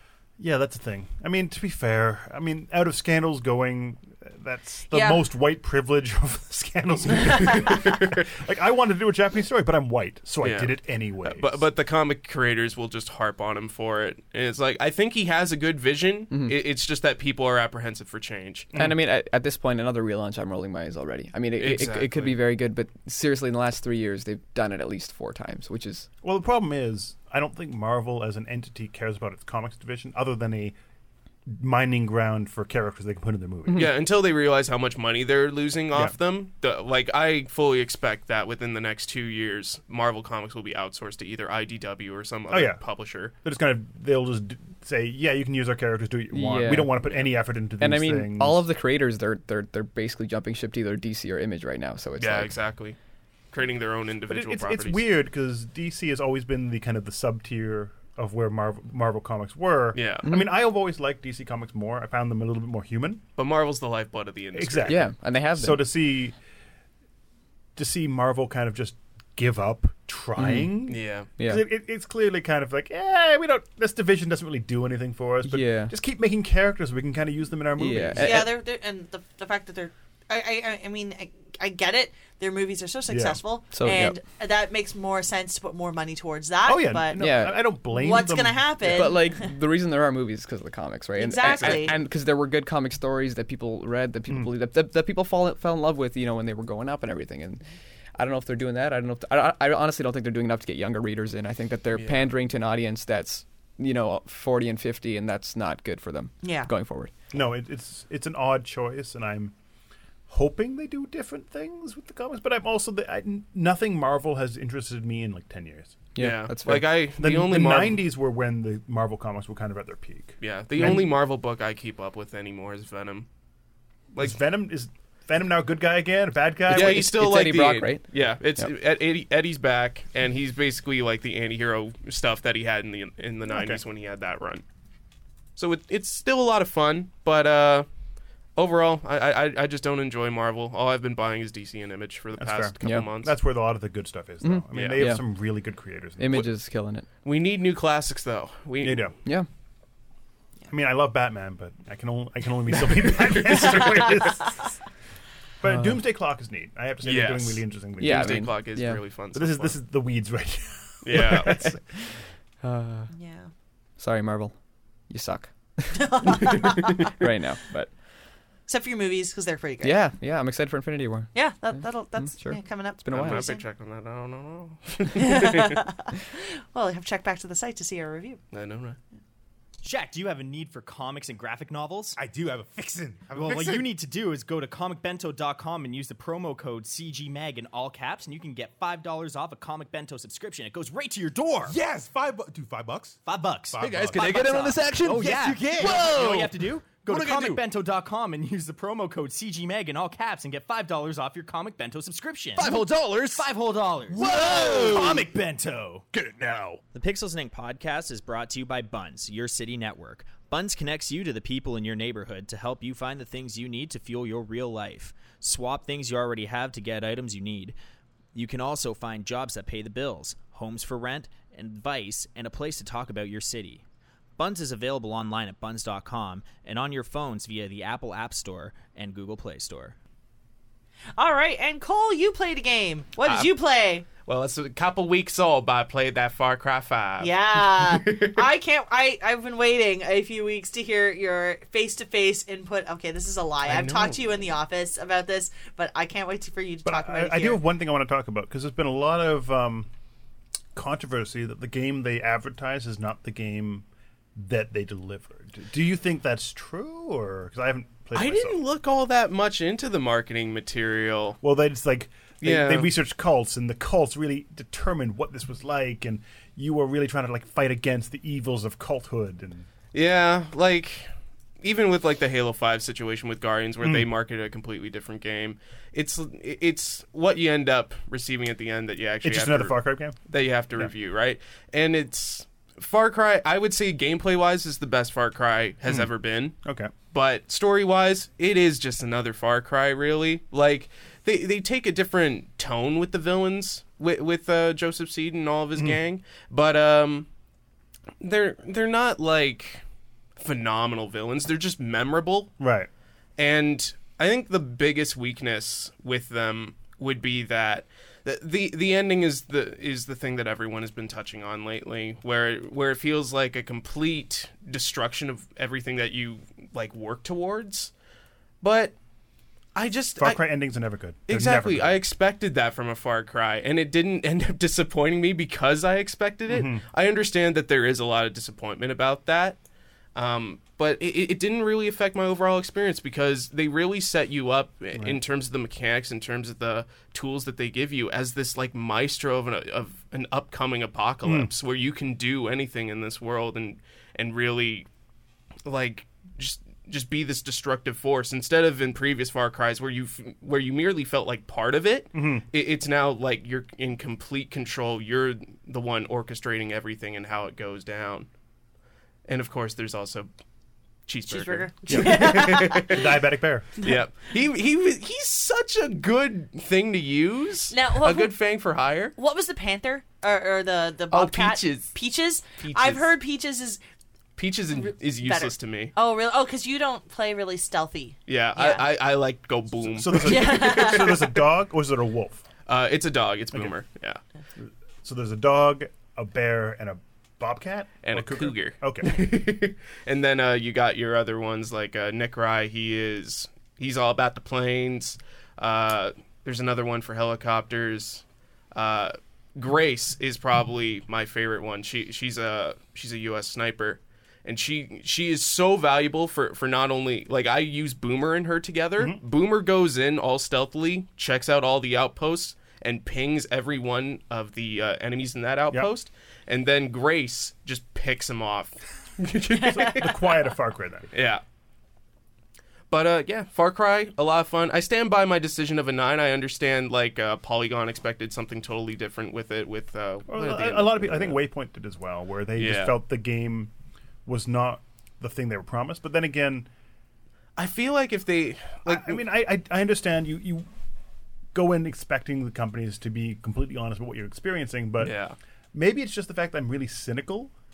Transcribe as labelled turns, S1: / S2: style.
S1: yeah, that's a thing. I mean, to be fair, I mean, out of scandals going, that's the
S2: Yeah.
S1: most white privilege of the scandals. like, I wanted to do a Japanese story, but I'm white, so I
S3: Yeah.
S1: did
S4: Uh,
S1: it anyway.
S3: But but the comic creators will just harp on him for it, and it's like I think he has a good vision. It, it's just that people are apprehensive for change.
S1: Mm.
S4: And I mean, at, at this point, another relaunch, I'm rolling my eyes already. I mean, it, it- it, it could
S3: Exactly.
S4: be very good, but seriously, in the last three years, they've done it at least four times, which is
S1: Well, the problem is, I don't think Marvel as an entity cares about its comics division other than a mining ground for characters they can put in their movie.
S3: Yeah, until they realize how much money they're losing off
S1: Hmm. Yeah.
S3: them. The, like, I fully expect that within the next two years, Marvel Comics will be outsourced to either IDW or some other
S1: Oh, yeah.
S3: publisher.
S1: They're just kind of they'll just d- say, yeah, you can use our characters, do what you want.
S4: Yeah.
S1: We don't want to put any effort into these
S4: and I mean,
S1: things.
S4: all of the creators, they're they're they're basically jumping ship to either DC or Image right now. So it's
S3: Yeah,
S4: like,
S3: exactly. Creating their own
S1: But it-
S3: individual
S1: it's, it's
S3: properties.
S1: weird because DC has always been the kind of the sub tier of where Marvel, Marvel comics were.
S3: Yeah.
S1: I mean, I have always liked DC comics more. I found them a little bit more human.
S3: But Marvel's the lifeblood of the industry.
S1: Exactly.
S4: yeah, and they have
S1: So
S4: so
S1: to see to see Marvel kind of just give up trying.
S3: Mm. Yeah.
S1: 'Cause
S4: yeah,
S1: It, it, it's clearly kind of like, eh, we don't. This division doesn't really do anything for us. But
S4: Yeah.
S1: just keep making characters. We can kind of use them in our movies.
S4: Yeah.
S2: yeah, they're, they're and the, the fact that they're I I, I mean I, I get it. Their movies are so successful,
S4: So, yeah.
S2: and that makes more sense to put more money towards that.
S1: Oh yeah,
S2: but
S1: no,
S4: Yeah.
S1: I- I don't blame.
S2: what's
S1: them.
S2: going to happen?
S4: But like the reason there are movies is because of the comics, right? And-
S2: Exactly.
S4: And because there were good comic stories that people read, that
S5: Mm.
S4: people believed, that, that, that people fall, fell in love with, you know, when they were growing up and everything. And I don't know if they're doing that. I don't know. If I, I I honestly don't think they're doing enough to get younger readers in. I think that they're pandering to an audience that's you know 40 and 50, and that's not good for them.
S2: Yeah.
S4: Going forward.
S1: No, it, it's it's an odd choice, and I'm hoping they do different things with the comics. But I'm also the, I, nothing Marvel has interested me in like ten years.
S4: Yeah. That's fair.
S3: like I
S1: The,
S3: the, only
S1: the
S3: Marvel,
S1: '90s were when the Marvel comics were kind of at their peak.
S3: yeah the only Marvel book I keep up with anymore is Venom.
S1: Is Venom is Venom now a good guy again, a bad guy?
S3: yeah,
S1: What-
S3: he's still
S4: it's
S3: like
S4: Eddie
S3: the,
S4: Brock, right?
S3: Yeah, it's
S4: Yep.
S3: Ed- Eddie, Eddie's back, and he's basically like the anti-hero stuff that he had in the in the nineties when he had that run. So it, it's still a lot of fun, but uh, overall, I, I I- I just don't enjoy Marvel. All I've been buying is DC and Image for the
S1: That's
S3: past
S1: fair.
S3: couple
S4: Yeah.
S3: months.
S1: that's where a lot of the good stuff is. Though.
S5: Mm-hmm.
S1: I mean,
S3: Yeah.
S1: they have
S4: Yeah.
S1: some really good creators. in
S4: Image is killing it.
S3: we need new classics, though. We
S1: there. You do.
S4: Yeah.
S1: I mean, I love Batman, but I can only I can only be so many Batman stories. But Doomsday Clock is neat. I have to say they're
S3: Uh, Yes.
S1: doing really interesting. things.
S4: Yeah, I
S3: Doomsday
S4: mean,
S3: Clock is
S4: yeah.
S3: really fun.
S1: So this is this is the weeds right now.
S3: yeah. it's-
S4: Uh,
S2: yeah.
S4: sorry, Marvel, you suck. right now, but
S2: Except for your movies because they're pretty good.
S4: yeah, yeah, I'm excited for Infinity War.
S2: Yeah, that, that'll that's
S4: sure.
S2: yeah, coming up. It's
S4: been a
S3: I'm
S4: while.
S3: not big check on that. I don't know.
S2: well, have checked back to the site to see our review.
S3: I know. Right?
S6: Jack, do you have a need for comics and graphic novels?
S5: I do have a fixin'. I have a
S6: well, what
S5: fixin'.
S6: you need to do is go to comicbento.com and use the promo code CGMAG in all caps, and you can get $5 off a Comic Bento subscription. It goes right to your door.
S5: Yes, five bucks. Dude, five bucks?
S6: Five bucks.
S5: Hey, guys,
S6: Five
S5: can I
S6: bucks off. Oh,
S5: yes,
S6: yeah.
S5: you can.
S6: You know what you have to do? Go
S5: What
S6: to
S5: do I gotta
S6: comicbento.com and use the promo code CGMAG in all caps and get $5 off your Comic Bento subscription.
S5: Five whole dollars.
S6: Five whole dollars.
S5: Whoa!
S6: Comic Bento.
S5: Get it now.
S6: The Pixels and Ink podcast is brought to you by Buns, your city network. Buns connects you to the people in your neighborhood to help you find the things you need to fuel your real life. Swap things you already have to get items you need. You can also find jobs that pay the bills, homes for rent, advice, and a place to talk about your city. Buns is available online at buns.com and on your phones via the Apple App Store and Google Play Store.
S2: All right, and Cole, you played a game. What did you play?
S3: Well, it's a couple weeks old, but I played that Far Cry Five.
S2: Yeah, I can't. I I've been waiting a few weeks to hear your face to face input. Okay, this is a lie. I have talked to you in the office about this, but I can't wait to, for you to
S1: But
S2: talk about
S1: I,
S2: it.
S1: I do
S2: here.
S1: have one thing I want to talk about because there's been a lot of um, controversy that the game they advertise is not the game that they delivered. Do you think that's true, or because I haven't played? it
S3: I
S1: myself.
S3: didn't look all that much into the marketing material.
S1: Well, they just like they,
S3: Yeah.
S1: they researched cults, and the cults really determined what this was like, and you were really trying to like fight against the evils of culthood. And
S3: Yeah, like even with like the Halo 5 situation with Guardians where they marketed a completely different game, it's it's what you end up receiving at the end that you actually
S1: it's just
S3: have
S1: another
S3: to-
S1: Far Cry game.
S3: that you have to review, right? And it's Far Cry, I would say gameplay wise is the best Far Cry has ever been.
S1: Okay.
S3: But story wise, it is just another Far Cry, really. Like they they take a different tone with the villains with with uh, Joseph Seed and all of his gang, but um, they're they're not like phenomenal villains. They're just memorable
S1: Right.
S3: and I think the biggest weakness with them would be that the, the the ending is the is the thing that everyone has been touching on lately, where where it feels like a complete destruction of everything that you like work towards. But I just
S1: Far
S3: I-
S1: Cry endings are never good. They're never
S3: Exactly.
S1: good.
S3: I expected that from a Far Cry, and it didn't end up disappointing me because I expected it.
S1: Mm-hmm.
S3: I understand that there is a lot of disappointment about that, um, but it- it, it didn't really affect my overall experience because they really set you up i- in terms of the mechanics, in terms of the tools that they give you, as this like maestro of an, of an upcoming
S1: Hmm.
S3: apocalypse where you can do anything in this world and and really like just just be this destructive force instead of in previous Far Cries where you f- where you merely felt like part of it.
S1: Mm-hmm.
S3: it. It's now like you're in complete control. You're the one orchestrating everything and how it goes down. And of course, there's also
S2: cheeseburger.
S3: cheeseburger.
S1: diabetic bear.
S3: yep, he he was- he's such a good thing to use.
S2: Now, what-
S3: a good fang for hire.
S2: What was the panther or, or the the bobcat?
S3: Peaches.
S2: Peaches.
S3: Peaches.
S2: I've heard peaches is
S3: Peach is in, is
S2: better.
S3: useless to me.
S2: Oh, really? Oh, because you don't play really stealthy.
S3: Yeah,
S2: Yeah.
S3: I, I, I like go boom.
S1: So there's, a, so there's a dog, or is it a wolf?
S3: uh, it's a dog. It's Boomer. Yeah,
S1: So there's a dog, a bear, and a bobcat,
S3: and
S1: Or
S3: a cougar.
S1: Okay,
S3: and then uh, you got your other ones like uh, Nick Rye. He is he's all about the planes. Uh, there's another one for helicopters. Uh, Grace is probably my favorite one. She she's a she's a U.S. sniper, and she she is so valuable for for not only like I use Boomer and her together. Boomer goes in all stealthily, checks out all the outposts. And pings every one of the uh, enemies in that outpost, and then Grace just picks them off.
S1: the quiet of Far Cry then.
S3: Yeah. But uh, yeah, Far Cry, a lot of fun. I stand by my decision of a nine. I understand like uh, Polygon expected something totally different with it. With uh,
S1: Well,
S3: what are they-
S1: a, a lot of people, I think Waypoint did as well, where they just
S3: Yeah.
S1: felt the game was not the thing they were promised. But then again,
S3: I feel like if they like,
S1: I mean, I, I, I understand you, you go in expecting the companies to be completely honest about what you're experiencing, but
S3: Yeah. Mm-hmm.
S1: maybe it's just the fact that I'm really cynical.